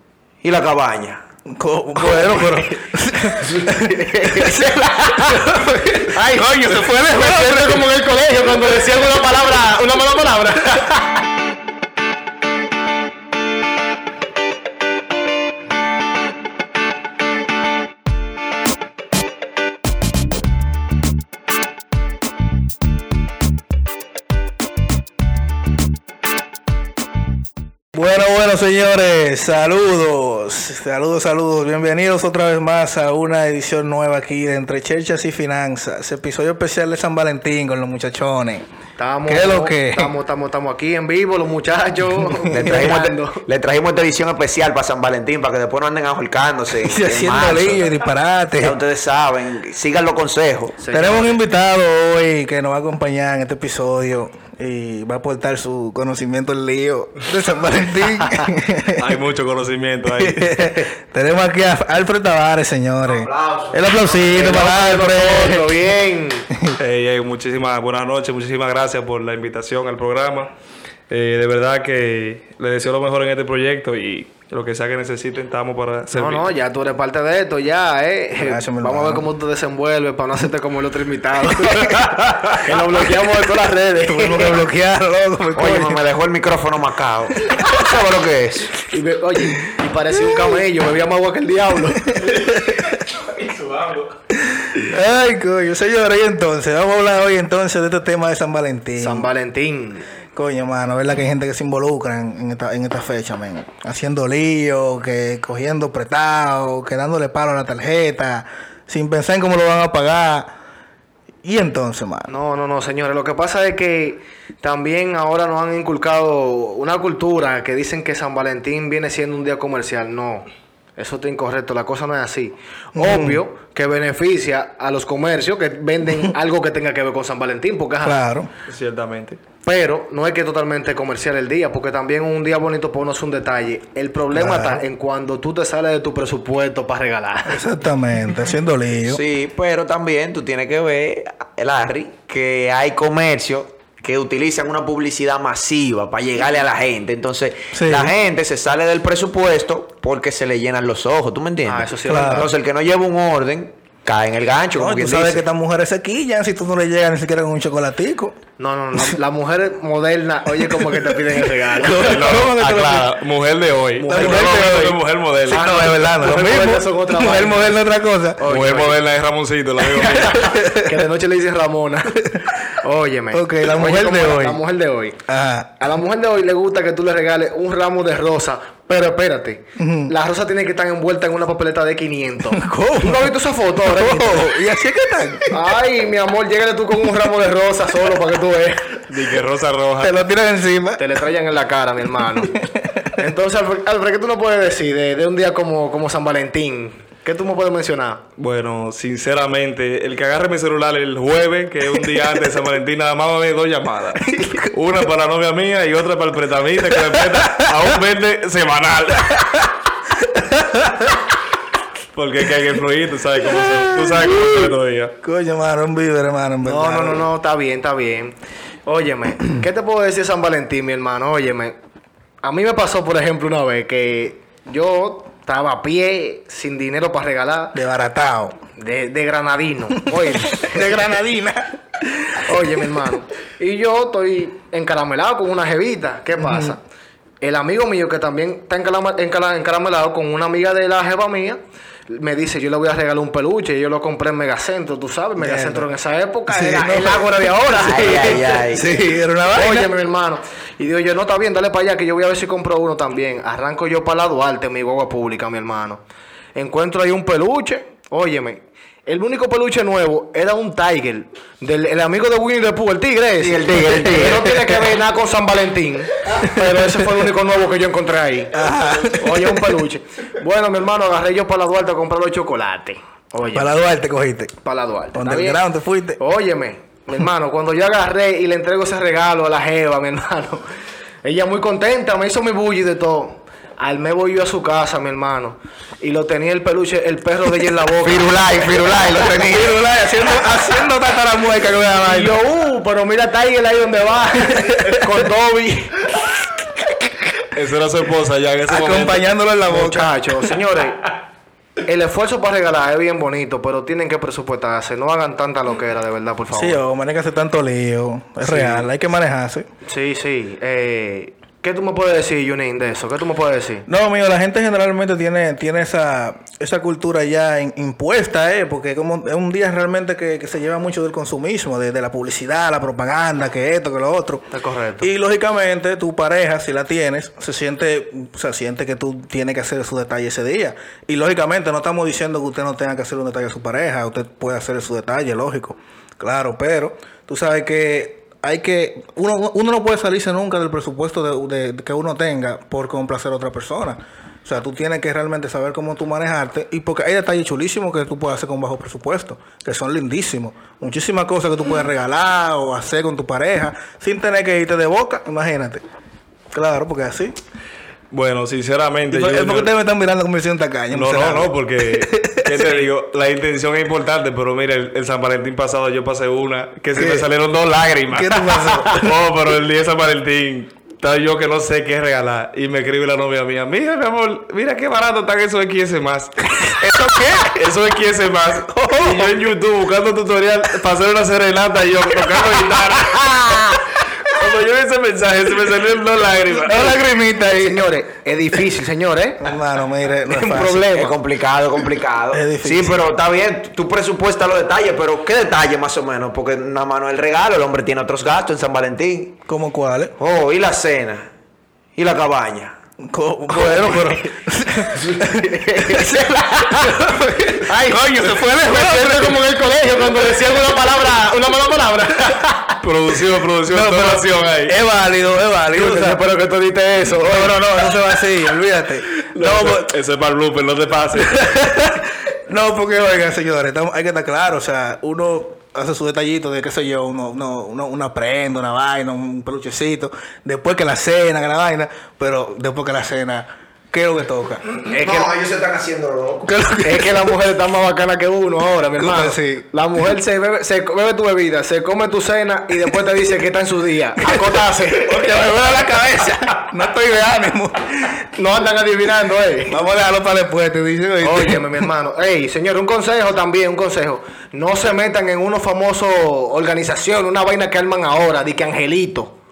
y la cabaña. Co- Bueno, pero. Ay, coño, se fue de juego. Siento como en el colegio cuando decían una palabra, una mala palabra. Bueno, bueno, señores, saludos, saludos, saludos. Bienvenidos otra vez más a una edición nueva aquí de Entre Cherchas y Finanzas. Episodio especial de San Valentín con los muchachones. Estamos, ¿Qué es lo que? Estamos, estamos, estamos aquí en vivo, los muchachos. Le trajimos, bailando. le trajimos esta edición especial para San Valentín, para que después no anden ahorcándose. Y haciendo lío y disparate. Ya ustedes saben, sigan los consejos. Señores. Tenemos un invitado hoy que nos va a acompañar en este episodio y va a aportar su conocimiento al lío de San Valentín. Hay mucho conocimiento ahí. Tenemos aquí a Alfred Tavares, señores. El aplausito para Alfred. Nosotros, bien. Ey, ey, muchísimas buenas noches, muchísimas gracias por la invitación al programa. Eh, de verdad que le deseo lo mejor en este proyecto y lo que sea que necesiten, estamos para No, servir. no, ya tú eres parte de esto, ya, eh. Gracias, mi Vamos a ver hermano. cómo tú te desenvuelves para no hacerte como el otro invitado. que lo bloqueamos de todas las redes. Tuvimos que bloquear, loco. mi Oye, coño. me dejó el micrófono macao. ¿Tú ¿Sabes lo que es? Y me- oye, y parecía un camello, bebía más agua que el diablo. Ay, coño, señores, y entonces, vamos a hablar hoy entonces de este tema de San Valentín. San Valentín. Coño, mano, verdad que hay gente que se involucra en, en esta, en esta fecha, men. Haciendo lío, que cogiendo prestado, que dándole palo a la tarjeta, sin pensar en cómo lo van a pagar. Y entonces, mano. No, no, no, señores. Lo que pasa es que también ahora nos han inculcado una cultura que dicen que San Valentín viene siendo un día comercial. No, eso está incorrecto. La cosa no es así. Mm. Obvio que beneficia a los comercios que venden algo que tenga que ver con San Valentín, porque ajá, Claro. Ciertamente. Pero no es que totalmente comercial el día, porque también un día bonito para uno es un detalle. El problema Claro. está en cuando tú te sales de tu presupuesto para regalar. Exactamente, haciendo lío. Sí, pero también tú tienes que ver, Larry, que hay comercios que utilizan una publicidad masiva para llegarle a la gente. Entonces, Sí. la gente se sale del presupuesto porque se le llenan los ojos, ¿tú me entiendes? Ah, eso sí es verdad. Entonces, el que no lleva un orden cae en el gancho, No, como y quien tú sabes que dice. estas mujeres se quillan si tú no le llegas ni siquiera con un chocolatico. No, no, no. Las mujeres modernas, oye, como que te piden el regalo. ¿Cómo que te lo- Aclara, mujer de hoy. Mujer Mujer, de hoy. mujer moderna. Ah, no, es verdad, no. Los Lo recuerdos mismo. son otra Mujer vaina. moderna, otra cosa. mujer moderna es Ramoncito, la amigo mío. que de noche le dicen Ramona. Óyeme. Ok, la Oye, mujer ¿cómo de era? hoy. La mujer de hoy. Ajá. A la mujer de hoy le gusta que tú le regales un ramo de rosa. Pero espérate, las rosas tienen que estar envueltas en una papeleta de 500. ¿Cómo? ¿Tú no has visto esa foto ahora? Oh, y así es que están. Ay, mi amor, llégale tú con un ramo de rosa solo para que tú veas. Di que Rosa Roja. Te lo tiran encima. Te le traían en la cara, mi hermano. Entonces, Alfred, Alfred, ¿qué tú nos puedes decir de, de un día como, como San Valentín? ¿Qué tú me puedes mencionar? Bueno, sinceramente, el que agarre mi celular el jueves, que es un día antes de San Valentín, nada más va a haber dos llamadas. Una para la novia mía y otra para el pretamista, que me presta a un vende semanal. Porque es que hay que fluir, tú sabes cómo se, tú sabes cómo se ve todavía. Coño, hermano, un viver, hermano. en No, verdad. no, no, no, está bien, está bien. Óyeme, ¿qué te puedo decir de San Valentín, mi hermano? Óyeme, a mí me pasó, por ejemplo, una vez que yo estaba a pie, sin dinero para regalar, Desbaratado. de, de granadino. Oye, de granadina. Oye, mi hermano. Y yo estoy encaramelado con una jevita. ¿Qué pasa? El amigo mío, que también está encalama- encala- encaramelado con una amiga de la jeva mía, me dice, yo le voy a regalar un peluche. Y yo lo compré en Megacentro, tú sabes. Megacentro en esa época Sí, era no. el ágora de ahora. Ay, ay, ay. Sí, era una vaina. Oye, mi hermano. Y digo yo, no, está bien, dale para allá que yo voy a ver si compro uno también. Arranco yo para la Duarte, mi guagua pública, mi hermano. Encuentro ahí un peluche. Óyeme. El único peluche nuevo era un Tiger. Del el amigo de Winnie the Pooh, el tigre ese. Sí, el tigre, el tigre. Que No tiene que ver nada con San Valentín. Pero ese fue el único nuevo que yo encontré ahí. Oye, un peluche. Bueno, mi hermano, agarré yo para la Duarte a comprar los chocolates. Oye, Para la Duarte cogiste. para la Duarte. ¿está bien? Underground te fuiste. Óyeme, mi hermano, cuando yo agarré y le entrego ese regalo a la Jeva, mi hermano, ella muy contenta, me hizo mi bully de todo. Al me voy yo a su casa, mi hermano. Y lo tenía el peluche, el perro de ella en la boca. Firulai, Firulai, lo tenía. Firulai, haciendo, haciendo tataramueca que voy a Y dar. yo, uh, pero mira Tiger ahí donde va. Con Toby. Esa era su esposa ya en ese momento. Acompañándolo en la boca. Muchachos, señores, el esfuerzo para regalar es bien bonito, pero tienen que presupuestarse. No hagan tanta loquera, de verdad, por favor. Sí, o maneja hace tanto lío. Es real, hay que manejarse. Sí, sí. Eh, ¿Qué tú me puedes decir, Junín, de eso? ¿Qué tú me puedes decir? No, amigo, la gente generalmente tiene, tiene esa, esa cultura ya in- impuesta, ¿eh? Porque como es un día realmente que, que se lleva mucho del consumismo, de, de la publicidad, la propaganda, que esto, que lo otro. Está correcto. Y lógicamente tu pareja, si la tienes, se siente, se siente que tú tienes que hacer su detalle ese día. Y lógicamente no estamos diciendo que usted no tenga que hacer un detalle a su pareja, usted puede hacer su detalle, lógico. Claro, pero tú sabes que hay que, uno, uno no puede salirse nunca del presupuesto de, de- que uno tenga por complacer a otra persona. O sea, tú tienes que realmente saber cómo tú manejarte y porque hay detalles chulísimos que tú puedes hacer con bajo presupuesto, que son lindísimos. Muchísimas cosas que tú puedes regalar o hacer con tu pareja sin tener que irte de boca, imagínate. Claro, porque así. Bueno, sinceramente. ¿Y por- yo- es porque yo- ustedes me están mirando como diciendo tacaño. No, no, miserable. no, porque, ¿qué te digo? La intención es importante, pero mira, el, el San Valentín pasado yo pasé una que se ¿Qué? me salieron dos lágrimas. ¿Qué te pasó? oh, pero el día de San Valentín, estaba yo que no sé qué regalar. Y me escribe la novia mía, mira, mi amor, mira qué barato están esos XS más. ¿Eso qué? Eso XS más. Oh. Y yo en YouTube buscando tutorial para hacer una serenata y yo tocando guitarra. Cuando yo vi ese mensaje, se me salieron dos lágrimas. Una lagrimita ahí. Señores, es difícil, señores. Hermano, mire, no es Un fácil. problema. Ah, Es complicado, complicado. Es difícil. sí, pero está bien, tú presupuestas los detalles, pero ¿qué detalle más o menos? Porque nada más no es el regalo, el hombre tiene otros gastos en San Valentín. ¿Cómo cuáles? Oh, y la cena, y la cabaña. Co- Bueno, pero. Ay, coño, se fue lejos. como en el colegio cuando decían una palabra, una mala palabra. eh, Producción, producción, No, pero- producción ahí. Es válido, es válido. o sea, espero que tú diste eso. no, no, no, no se va así, olvídate. No, No, pues- eso, eso es para el blooper, no te pases. No, porque oigan, señores, estamos- hay que estar claro, o sea, uno hace su detallito de qué sé yo, uno, uno- uno- una prenda, una vaina, un peluchecito, después que la cena, que la vaina, pero después que la cena, ¿qué es lo que toca? Es que, ellos se están haciendo locos. ¿Qué es lo que- es que la mujer está más bacana que uno ahora, mi hermano. Sí. La mujer se bebe, se bebe tu bebida, se come tu cena y después te dice que está en su día. Acotase. Porque me duele la cabeza, no estoy de ánimo. No andan adivinando, eh. Vamos a dejarlo para después, te dice. oíste. Óyeme, mi hermano. Ey, señor, un consejo también, un consejo. No se metan en unos famosos organización, una vaina que arman ahora, de que angelito.